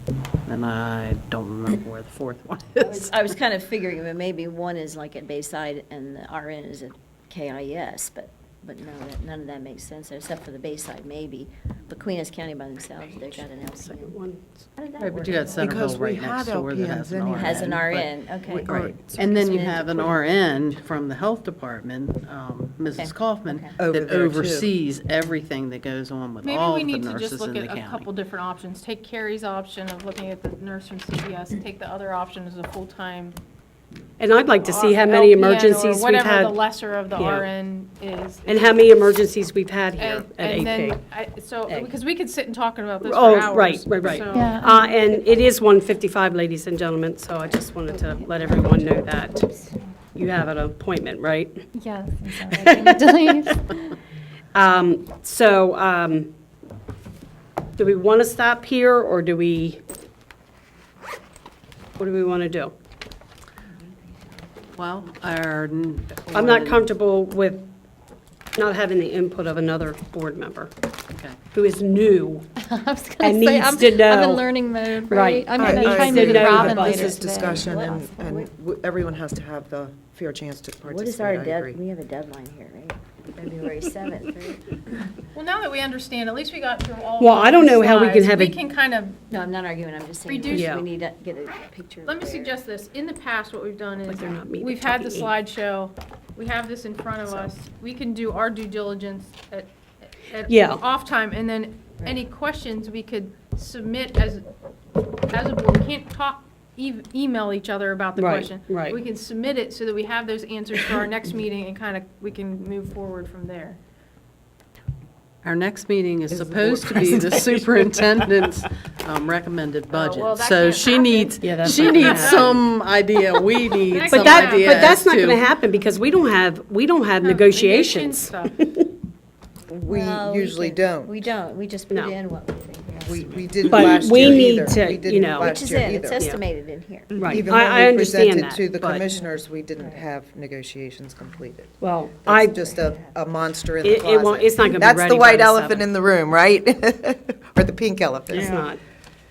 And I don't remember where the fourth one I is. was- I was kind of figuring, that maybe one is like at Bayside and the RN is at KIS, but, but no, that- none of that makes sense, except for the Bayside maybe. But Queen Anne's County by themselves, they've got an LPN. How did that Right, but work? you got Because Centerville we right had next door that has an LPNs RN. anyway. Has an but- RN, okay. Right, So and then because you we need have to an put- RN from the Health Department, um, Okay, Mrs. Kaufman, okay. Over that there, too. oversees everything that goes on with Maybe all we of the need to just nurses in look the at a couple county. different options. Take Carrie's option of looking at the nurse from CPS, take the other option as a full-time. and I'd like to see how many LPN or emergencies we've Whatever the had, lesser of the Yeah. RN is. and how many emergencies we've had here And and at then, AP. I- so, because we could sit and talk about this Oh, for hours. right, right, right. so- Yeah. Uh, And it is 1:55, ladies and gentlemen, so I just wanted to let everyone know that. You have an appointment, right? Yes. I'm sorry, I didn't- Um, So um, do we want to stop here, or do we, what do we want to do? Well, our. I'm not comfortable with not having the input of another board member who is new. I was gonna And say, needs I'm- to I'm know. in learning mode, Right. right? I'm Right, gonna try needs to and move know that Robin This later is today. discussion, and, What- and w- everyone has to have the fair chance to What is our participate, I dead, agree. we have a deadline here, right? February 7th, right? Well, now that we understand, at least we got through all. Well, I don't know how we slides. can have We a- can kind of No, I'm not arguing, I'm just saying, Reduce- we Yeah. we need to get a picture of Let me where- suggest this, in the past, what we've done But is, they're not meeting we've had the till the slideshow, we have this in front of us, we can do our due diligence at, at Yeah. off time, and then any questions we could submit as, as a board, we can't talk, e- email each other about the Right, question. right. We can submit it so that we have those answers for our next meeting and kind of, we can move forward from there. Our next meeting is supposed to be the superintendent's um, recommended well, budget. that So can't she happen. needs, Yeah, that's she not gonna needs some idea, we need That some But can't that, happen. ideas but that's not going to to- happen because we don't have, we don't have negotiations. Negotiation stuff. We Well, usually can- don't. We don't, we just put No. in what we think. We, we didn't But last we year need either. to, We you didn't know- Which last is year in, it's either. estimated in here. Right, Even I, I when we understand presented that. to the but- commissioners, we didn't have negotiations completed. Well, I, That's just a, a monster in the It- it won't- closet. it's not gonna be That's ready the by white the elephant seventh. in the room, right? Or the pink elephant. it's not.